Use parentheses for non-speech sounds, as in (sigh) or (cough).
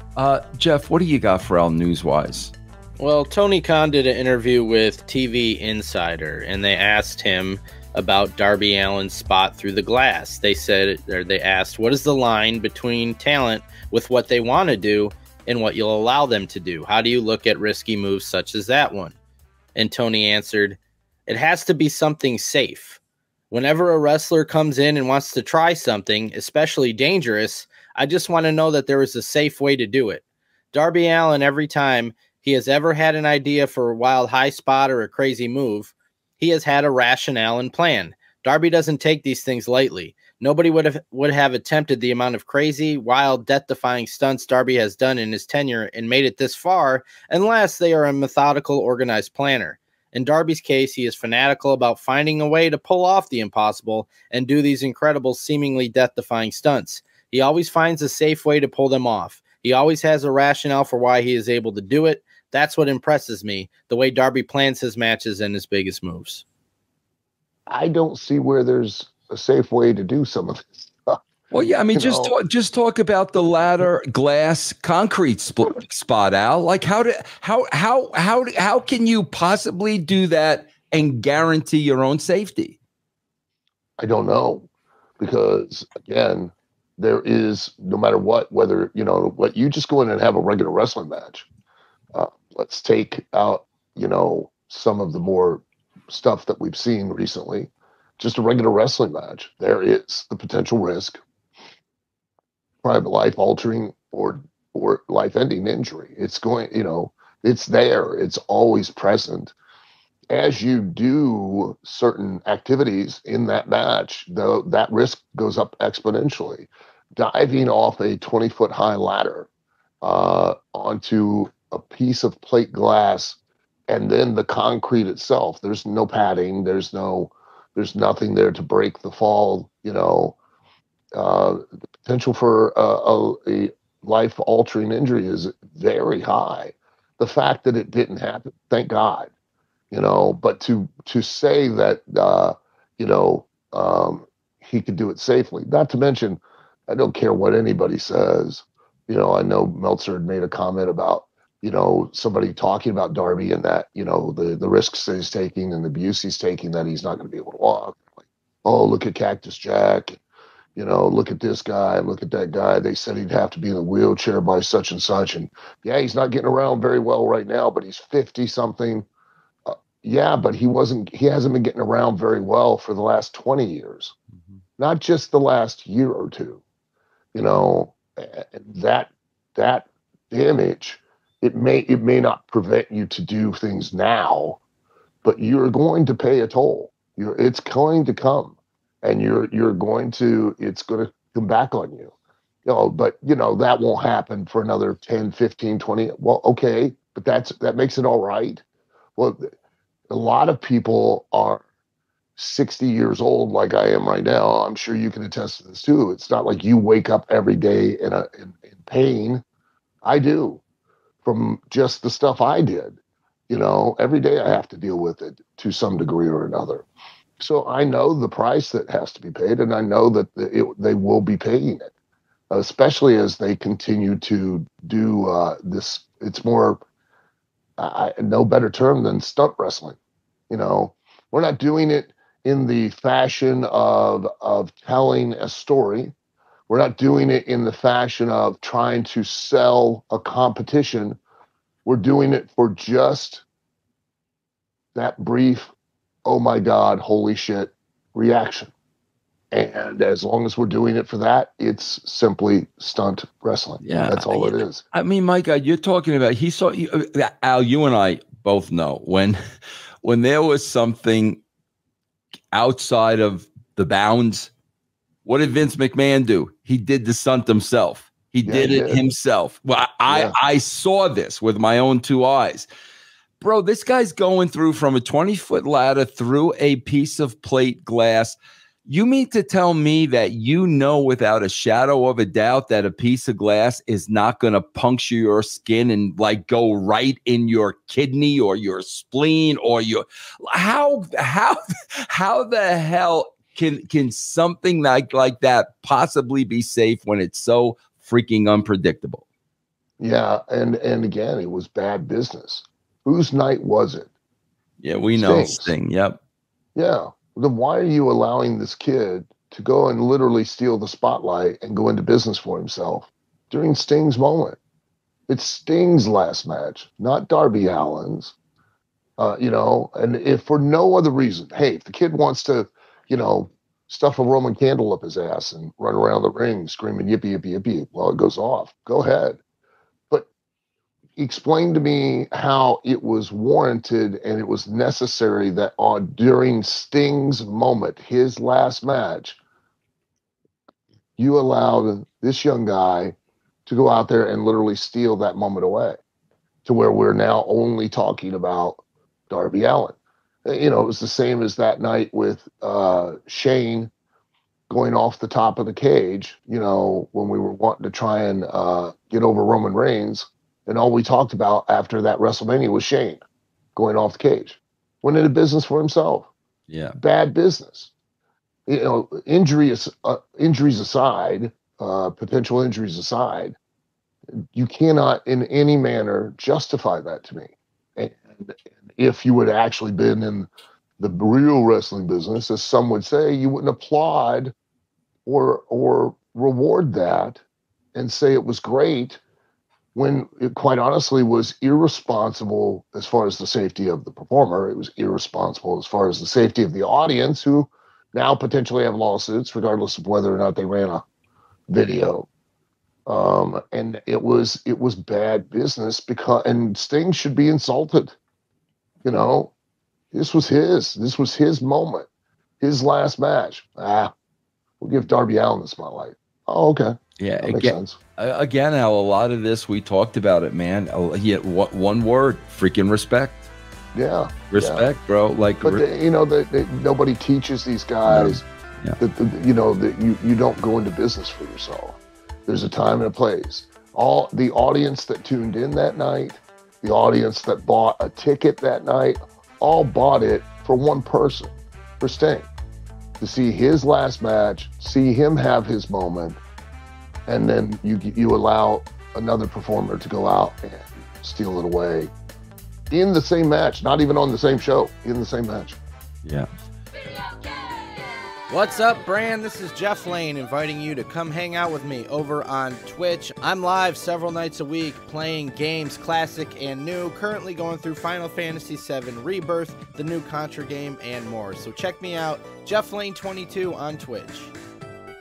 Uh, Jeff, what do you got for Al Newswise? Well, Tony Khan did an interview with TV Insider, and they asked him about Darby Allin's spot through the glass. They said, or they asked, what is the line between talent with what they want to do and what you'll allow them to do? How do you look at risky moves such as that one? And Tony answered, it has to be something safe. Whenever a wrestler comes in and wants to try something, especially dangerous, I just want to know that there is a safe way to do it. Darby Allin, every time he has ever had an idea for a wild high spot or a crazy move, he has had a rationale and plan. Darby doesn't take these things lightly. Nobody would have would have attempted the amount of crazy, wild, death-defying stunts Darby has done in his tenure and made it this far unless they are a methodical, organized planner. In Darby's case, he is fanatical about finding a way to pull off the impossible and do these incredible, seemingly death-defying stunts. He always finds a safe way to pull them off. He always has a rationale for why he is able to do it, that's what impresses me the way Darby plans his matches and his biggest moves. I don't see where there's a safe way to do some of this. Well, yeah, I mean, just talk, just talk about the ladder, glass, concrete sp- spot, Al. Like, how do how how how how can you possibly do that and guarantee your own safety? I don't know, because again, there is no matter what, whether you know what you just go in and have a regular wrestling match uh, let's take out, you know, some of the more stuff that we've seen recently. Just a regular wrestling match. There is the potential risk, private life altering or or life ending injury. It's going, you know, it's there. It's always present. As you do certain activities in that match, though that risk goes up exponentially. Diving off a 20 foot high ladder uh, onto a piece of plate glass and then the concrete itself there's no padding there's no there's nothing there to break the fall you know uh, the potential for a, a, a life altering injury is very high the fact that it didn't happen thank god you know but to to say that uh, you know um, he could do it safely not to mention i don't care what anybody says you know i know meltzer had made a comment about you know, somebody talking about Darby and that, you know, the, the risks he's taking and the abuse he's taking that he's not going to be able to walk. Like, oh, look at Cactus Jack. You know, look at this guy, look at that guy. They said he'd have to be in a wheelchair by such and such. And yeah, he's not getting around very well right now, but he's 50 something. Uh, yeah, but he wasn't, he hasn't been getting around very well for the last 20 years, mm-hmm. not just the last year or two. You know, that, that damage it may it may not prevent you to do things now, but you're going to pay a toll. You're it's going to come, and you're you're going to it's going to come back on you. You know, but you know that won't happen for another 10, 15, 20. Well, okay, but that's that makes it all right. Well, a lot of people are 60 years old like I am right now. I'm sure you can attest to this too. It's not like you wake up every day in a in, in pain. I do from just the stuff I did. You know, every day I have to deal with it to some degree or another. So I know the price that has to be paid, and I know that it, they will be paying it, especially as they continue to do uh, this. It's more, I, no better term than stunt wrestling. You know, we're not doing it in the fashion of of telling a story we're not doing it in the fashion of trying to sell a competition. We're doing it for just that brief, oh my God, holy shit reaction. And as long as we're doing it for that, it's simply stunt wrestling. Yeah. That's all it is. I mean, my God, you're talking about, he saw, you, uh, Al, you and I both know when, (laughs) when there was something outside of the bounds what did Vince McMahon do? He did the stunt himself. He yeah, did it himself. Well, I, yeah. I saw this with my own two eyes. Bro, this guy's going through from a 20 foot ladder through a piece of plate glass. You mean to tell me that you know without a shadow of a doubt that a piece of glass is not going to puncture your skin and like go right in your kidney or your spleen or your how how how the hell can can something like like that possibly be safe when it's so freaking unpredictable? Yeah, and and again, it was bad business. Whose night was it? Yeah, we know Sting. Yep. Yeah. Then why are you allowing this kid to go and literally steal the spotlight and go into business for himself during Sting's moment? It's Sting's last match, not Darby Allin's. Uh, you know, and if for no other reason, hey, if the kid wants to, you know, stuff a Roman candle up his ass and run around the ring screaming yippee yippee yippee while it goes off, go ahead. Explain to me how it was warranted and it was necessary that on during Sting's moment, his last match, you allowed this young guy to go out there and literally steal that moment away to where we're now only talking about Darby Allin. Uh, you know, it was the same as that night with uh, Shane going off the top of the cage, you know, when we were wanting to try and uh, get over Roman Reigns. And all we talked about after that WrestleMania was Shane going off the cage, went into business for himself. Yeah. Bad business. You know, injury, uh, injuries aside, uh, potential injuries aside, you cannot in any manner justify that to me. And, if you had actually been in the real wrestling business, as some would say, you wouldn't applaud or or reward that and say it was great when it quite honestly was irresponsible as far as the safety of the performer. It was irresponsible as far as the safety of the audience who now potentially have lawsuits, regardless of whether or not they ran a video. Um, and it was it was bad business because and Sting should be insulted. You know, this was his. This was his moment, his last match. Ah, we'll give Darby Allin the spotlight. Oh, okay. Yeah, that again, again, Al, a lot of this we talked about it, man. He had one word, freaking respect. Yeah, respect, yeah. bro. Like, but the, you know, that nobody teaches these guys yeah. that the, you know that you you don't go into business for yourself. There's a time and a place. All the audience that tuned in that night the audience that bought a ticket that night all bought it for one person, for Sting, to see his last match, see him have his moment, and then you you allow another performer to go out and steal it away in the same match, not even on the same show, in the same match. Yeah. What's up, Brand? This is Jeff Lane inviting you to come hang out with me over on Twitch. I'm live several nights a week playing games, classic and new, currently going through Final Fantasy VII Rebirth, the new Contra game, and more. So check me out, Jeff Lane22 on Twitch.